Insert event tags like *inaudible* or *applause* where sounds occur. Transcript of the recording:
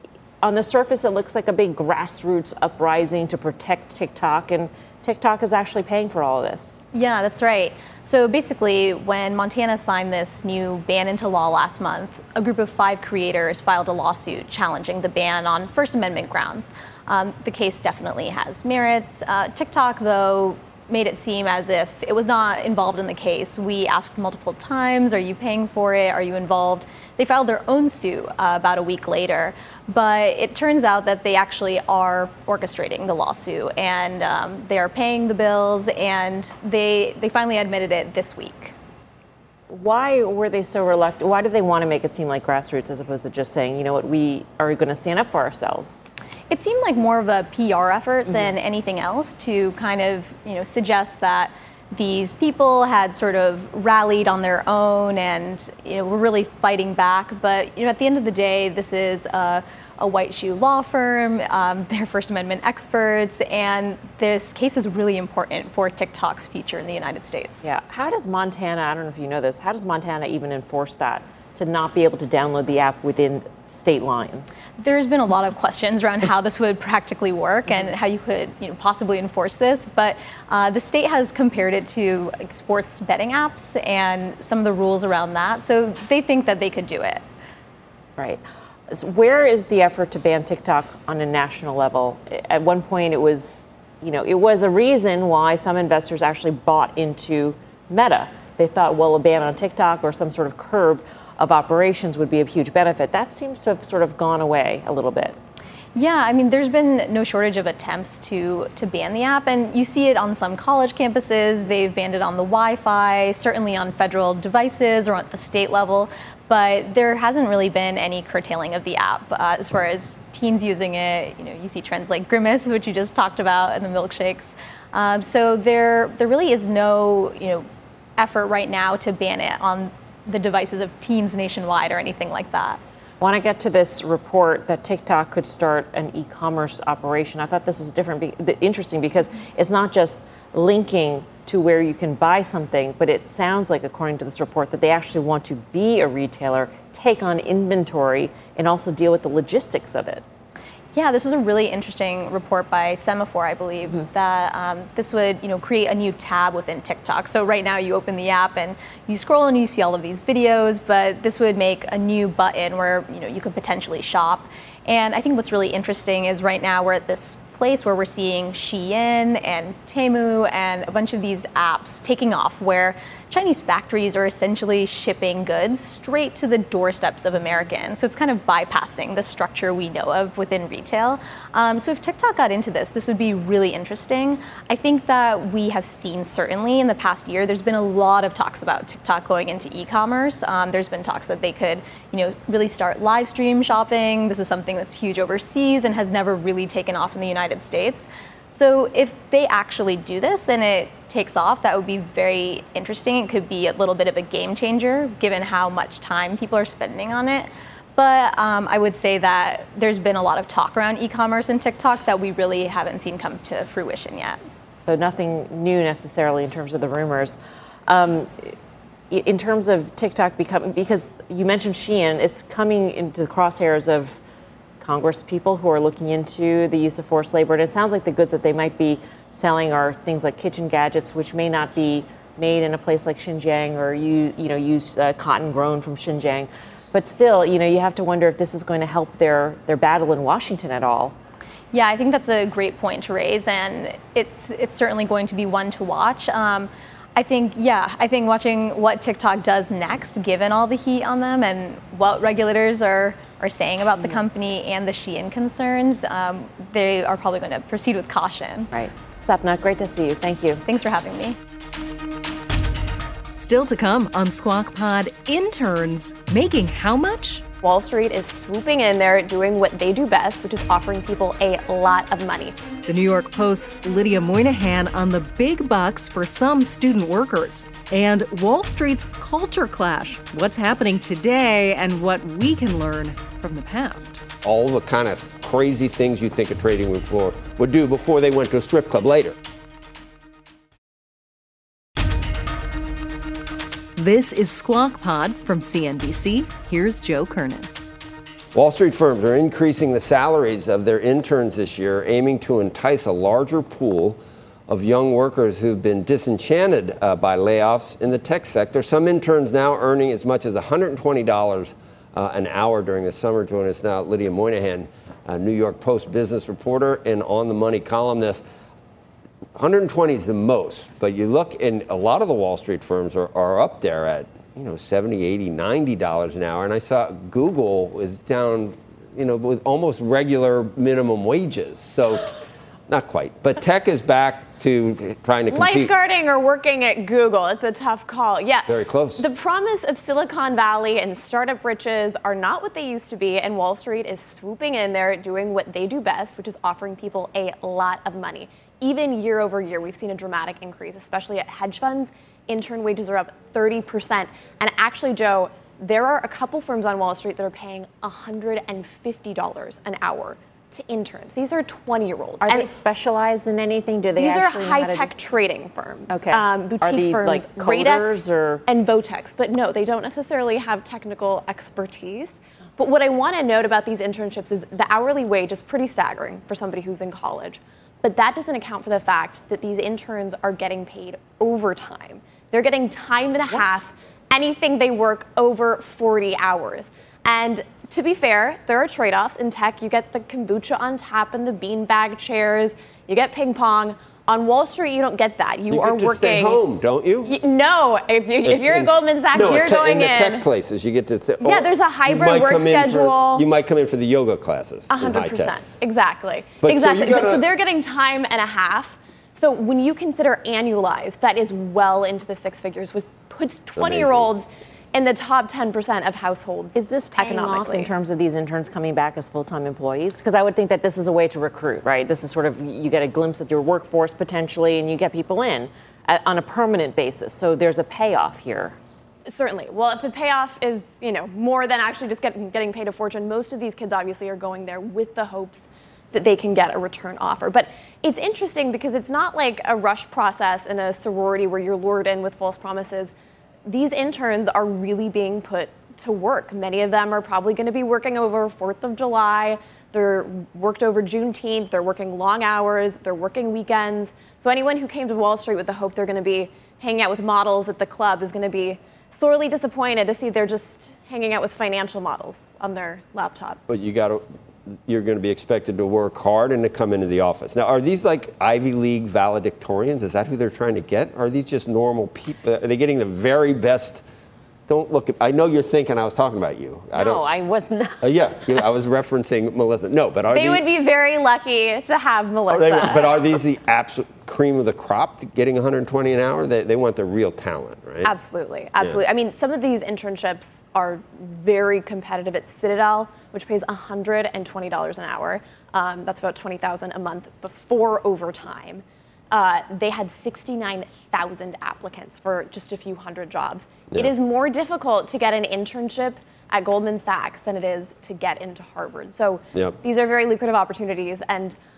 on the surface, it looks like a big grassroots uprising to protect TikTok, and TikTok is actually paying for all of this. Yeah, that's right. So basically, when Montana signed this new ban into law last month, a group of five creators filed a lawsuit challenging the ban on First Amendment grounds. Um, the case definitely has merits. Uh, TikTok, though, made it seem as if it was not involved in the case. We asked multiple times, Are you paying for it? Are you involved? They filed their own suit uh, about a week later, but it turns out that they actually are orchestrating the lawsuit and um, they are paying the bills, and they, they finally admitted it this week. Why were they so reluctant? Why did they want to make it seem like grassroots as opposed to just saying, you know what, we are going to stand up for ourselves? It seemed like more of a PR effort mm-hmm. than anything else to kind of, you know, suggest that these people had sort of rallied on their own and you know were really fighting back. But you know, at the end of the day, this is a, a white shoe law firm. Um, *laughs* they're First Amendment experts, and this case is really important for TikTok's future in the United States. Yeah. How does Montana? I don't know if you know this. How does Montana even enforce that? To not be able to download the app within state lines? There's been a lot of questions around how this would practically work and how you could you know, possibly enforce this, but uh, the state has compared it to sports betting apps and some of the rules around that, so they think that they could do it. Right. So where is the effort to ban TikTok on a national level? At one point, it was, you know, it was a reason why some investors actually bought into Meta. They thought, well, a ban on TikTok or some sort of curb of operations would be a huge benefit. That seems to have sort of gone away a little bit. Yeah, I mean, there's been no shortage of attempts to to ban the app, and you see it on some college campuses. They've banned it on the Wi-Fi, certainly on federal devices or at the state level. But there hasn't really been any curtailing of the app uh, as far as teens using it. You know, you see trends like Grimace, which you just talked about, and the milkshakes. Um, so there, there really is no, you know, effort right now to ban it on the devices of teens nationwide or anything like that. I want to get to this report that TikTok could start an e-commerce operation. I thought this is different, interesting because it's not just linking to where you can buy something, but it sounds like, according to this report, that they actually want to be a retailer, take on inventory, and also deal with the logistics of it. Yeah, this was a really interesting report by Semafor, I believe, mm-hmm. that um, this would you know create a new tab within TikTok. So right now you open the app and you scroll and you see all of these videos, but this would make a new button where you know you could potentially shop. And I think what's really interesting is right now we're at this place where we're seeing Shein and Temu and a bunch of these apps taking off where Chinese factories are essentially shipping goods straight to the doorsteps of Americans. So it's kind of bypassing the structure we know of within retail. Um, so if TikTok got into this, this would be really interesting. I think that we have seen certainly in the past year, there's been a lot of talks about TikTok going into e-commerce. Um, there's been talks that they could, you know, really start live stream shopping. This is something that's huge overseas and has never really taken off in the United States. So if they actually do this and it takes off, that would be very interesting. It could be a little bit of a game changer given how much time people are spending on it. But um, I would say that there's been a lot of talk around e commerce and TikTok that we really haven't seen come to fruition yet. So nothing new necessarily in terms of the rumors. Um, in terms of TikTok becoming, because you mentioned Shein, it's coming into the crosshairs of Congress people who are looking into the use of forced labor. And it sounds like the goods that they might be selling are things like kitchen gadgets, which may not be made in a place like Xinjiang or you, you know, use uh, cotton grown from Xinjiang. But still, you know, you have to wonder if this is going to help their, their battle in Washington at all. Yeah, I think that's a great point to raise, and it's it's certainly going to be one to watch. Um, I think, yeah, I think watching what TikTok does next, given all the heat on them and what regulators are, are saying about the company and the Shein concerns, um, they are probably going to proceed with caution. Right. Sapna, great to see you. Thank you. Thanks for having me. Still to come on Squawk Pod, interns making how much? Wall Street is swooping in there doing what they do best, which is offering people a lot of money. The New York Post's Lydia Moynihan on the big bucks for some student workers. And Wall Street's culture clash. What's happening today and what we can learn from the past. All the kind of crazy things you think a trading room floor would do before they went to a strip club later. This is Squawk Pod from CNBC. Here's Joe Kernen. Wall Street firms are increasing the salaries of their interns this year, aiming to entice a larger pool of young workers who've been disenchanted uh, by layoffs in the tech sector. Some interns now earning as much as $120 uh, an hour during the summer. Join us now, Lydia Moynihan, New York Post business reporter and on the money columnist. 120 is the most, but you look and a lot of the Wall Street firms are, are up there at, you know, 70, 80, 90 dollars an hour. And I saw Google is down, you know, with almost regular minimum wages. So *laughs* not quite, but tech is back to trying to compete. Lifeguarding or working at Google, it's a tough call. Yeah. Very close. The promise of Silicon Valley and startup riches are not what they used to be, and Wall Street is swooping in there doing what they do best, which is offering people a lot of money even year over year, we've seen a dramatic increase, especially at hedge funds. Intern wages are up 30%. And actually, Joe, there are a couple firms on Wall Street that are paying $150 an hour to interns. These are 20 year olds. Are and they specialized in anything? Do they These are high tech trading firms. Okay. Um, boutique are they firms, like coders or? and Votex. But no, they don't necessarily have technical expertise. But what I want to note about these internships is the hourly wage is pretty staggering for somebody who's in college. But that doesn't account for the fact that these interns are getting paid overtime. They're getting time and a half, anything they work over 40 hours. And to be fair, there are trade offs in tech. You get the kombucha on tap and the beanbag chairs, you get ping pong. On Wall Street, you don't get that. You, You are working. stay home, don't you? Y- No, if, you, if you're In- at Goldman Sachs, no, you're te- going in the in. tech places. You get to. Th- Yeah, there's a hybrid work in for- schedule. you might come in for the yoga classes. in high hundred tech. percent, exactly, But exactly. But gotta- so they're getting time and a half. So when you consider annualized, that is well into the six figures, which puts 20 year olds in the top 10% of households. Is this paying off in terms of these interns coming back as full-time employees? Because I would think that this is a way to recruit, right? This is sort of you get a glimpse of your workforce potentially, and you get people in at, on a permanent basis. So there's a payoff here. Certainly. Well, if the payoff is, you know, more than actually just getting, getting paid a fortune, most of these kids obviously are going there with the hopes that they can get a return offer. But it's interesting because it's not like a rush process in a sorority where you're lured in with false promises. These interns are really being put to work. Many of them are probably going to be working over 4th of July. They're worked over Juneteenth. They're working long hours. They're working weekends. So anyone who came to Wall Street with the hope they're going to be hanging out with models at the club is going to be sorely disappointed to see they're just hanging out with financial models on their laptop. But you got to. You're going to be expected to work hard and to come into the office. Now, are these like Ivy League valedictorians? Is that who they're trying to get? Are these just normal people? Are they getting the very best? Don't look at. I know you're thinking I was talking about you. I no. I was not. Uh, yeah, you- I was referencing Melissa. No, but are They these, would be very lucky to have are Melissa. they- but are these the absolute cream of the crop to getting 120 an hour? They, they want the real talent, right? Absolutely, absolutely. I mean, some of these internships are very competitive at Citadel, which pays $120 an hour. Um, that's about 20,000 a month before overtime. Uh, they had 69,000 applicants for just a few hundred jobs. It Yeah. is more difficult to get an internship at Goldman Sachs than it is to get into Harvard. So Yep. these are very lucrative opportunities, and